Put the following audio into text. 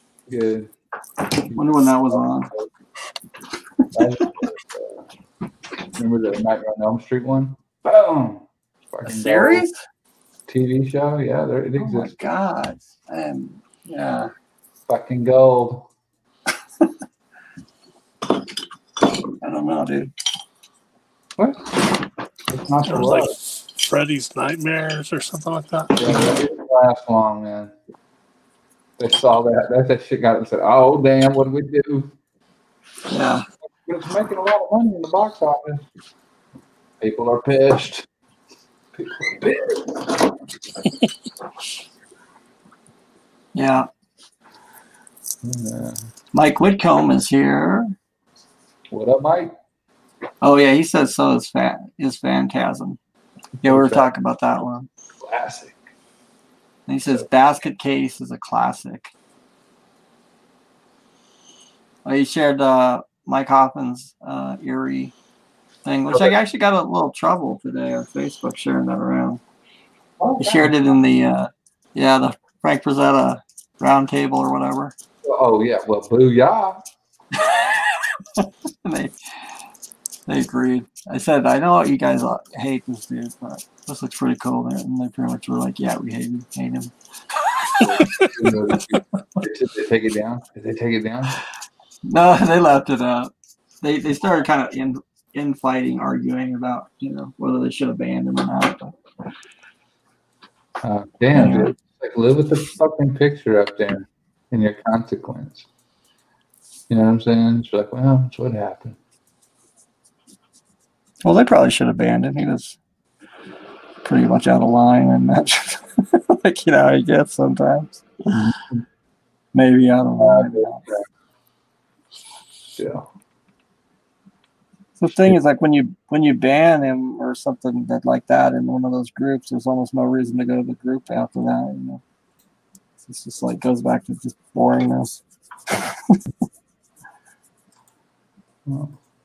good. that. Wonder when that was on. Remember the Nightmare on Elm Street one? Boom. A Fucking series? gold. TV show? Yeah, there it exists. Oh my god! And yeah, Fucking gold. I don't know, dude. What? It's not There the was like. Freddy's Nightmares or something like that. Yeah, that didn't last long, man. They saw that. That, that shit got it and said, oh, damn, what do we do? Yeah. It's making a lot of money in the box office. People are pissed. People are pissed. Yeah. Yeah. Mike Whitcomb is here. What up, Mike? Oh yeah, he says so is fa- is Phantasm. Yeah, we were talking about that one. Classic. And he says Basket Case is a classic. Oh, he shared uh, Mike Hoffman's uh, eerie thing, which I actually got a little trouble today on Facebook sharing that around. He shared it in the uh, yeah the Frank Frazetta roundtable or whatever. Oh, yeah. Well, booyah. they they agreed. I said, I know you guys hate this dude, but this looks pretty cool. And they pretty much were like, Yeah, we hate him. Hate him. Did they take it down? Did they take it down? No, they left it out. They they started kind of in infighting, arguing about you know whether they should have banned him or not. But Uh, damn, dude. Like, live with the fucking picture up there in your consequence. You know what I'm saying? It's like, well, that's what happened. well, they probably should have banned him. He was pretty much out of line and that, like you know he gets sometimes. Maybe I don't know. Yeah. The thing is, like when you when you ban him or something that like that in one of those groups, there's almost no reason to go to the group after that. You know, it's just like goes back to just boringness. Well,